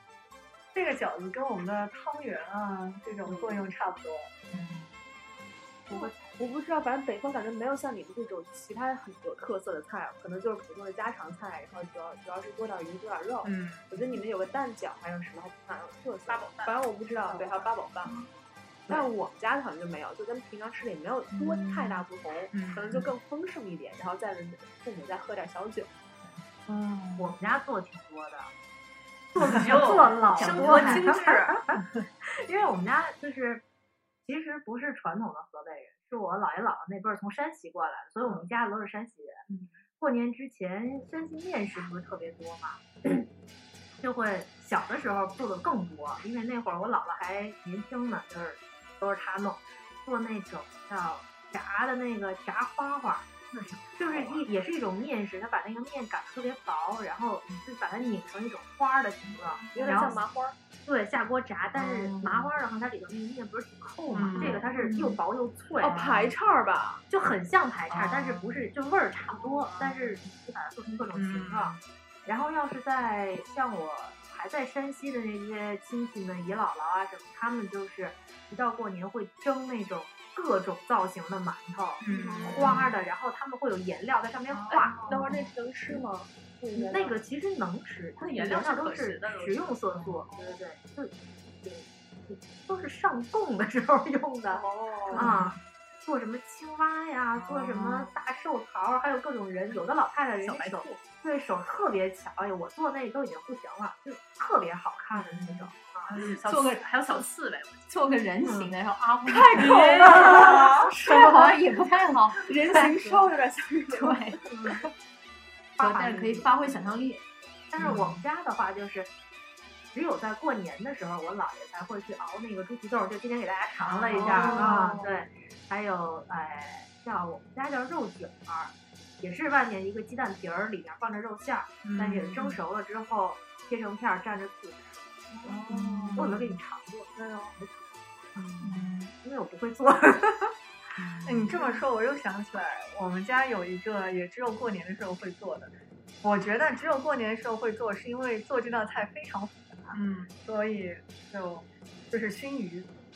这个饺子跟我们的汤圆啊这种作用差不多。我不知道，反正北方感觉没有像你们这种其他很有特色的菜，可能就是普通的家常菜，然后主要主要是多点鱼多点肉。嗯，我觉得你们有个蛋饺，还有什么还有特色？八宝饭反正我不知道，对，还有八宝饭嘛。但是我们家好像就没有，就跟平常吃的也没有多太大不同，嗯可能就更丰盛一点，然后再父母再喝点小酒。嗯，我们家做挺多 的，只有 做老生多活了，精致，因为我们家就是其实不是传统的河北人，是我姥爷姥姥那辈儿从山西过来的，所以我们一家子都是山西人。嗯过年之前，山西面食不是特别多嘛， 就会小的时候做的更多，因为那会儿我姥姥还年轻呢，就是都是她弄，做那种叫炸的那个炸花花，嗯 就是一也是一种面食，她把那个面擀得特别薄，然后就把它拧成一种花儿的形状，嗯有点然后像麻花儿，对，下锅炸，但是哦麻花的话，它里头那个面不是挺厚嘛？嗯这个它是又薄又脆，啊哦，排哦叉儿吧，就很像排叉，但是不是就味儿差不多，但是你把它做成各种形状。嗯然后要是在像我还在山西的那些亲戚们、姨姥姥啊什么，他们就是一到过年会蒸那种各种造型的馒头，嗯花的，然后他们会有颜料在上面画。那会儿哦那能吃吗？嗯那个其实能吃，它那的颜料是都可食是的都食是用色素，对对对，就就都是上供的时候用的哦，啊。做什么青蛙呀，做什么大寿桃，还有各种人，有的老太太人哦小家白手兔，对手特别巧，哎呦，我做那都已经不行了，就特别好看的那种。小做个刺还有小刺猬， 做个人形的，然后啊，太口 了，太好像也不太好，人形烧有点像是对， 嗯发但明是可以发挥想象力。但是我们家的话就是，只有在过年的时候，我姥爷才会去熬那个猪蹄冻，就今天给大家尝了一下啊、哦对，还有哎，叫我们家叫肉卷儿，也是外面一个鸡蛋皮儿，里面放着肉馅儿，但是也是蒸熟了之后切成片儿蘸着醋。哦我有没有给你尝过？嗯真的哦因为我不会做。哎你这么说，我又想起来，我们家有一个也只有过年的时候会做的。我觉得只有过年的时候会做，是因为做这道菜非常复杂，嗯，所以就就是熏鱼，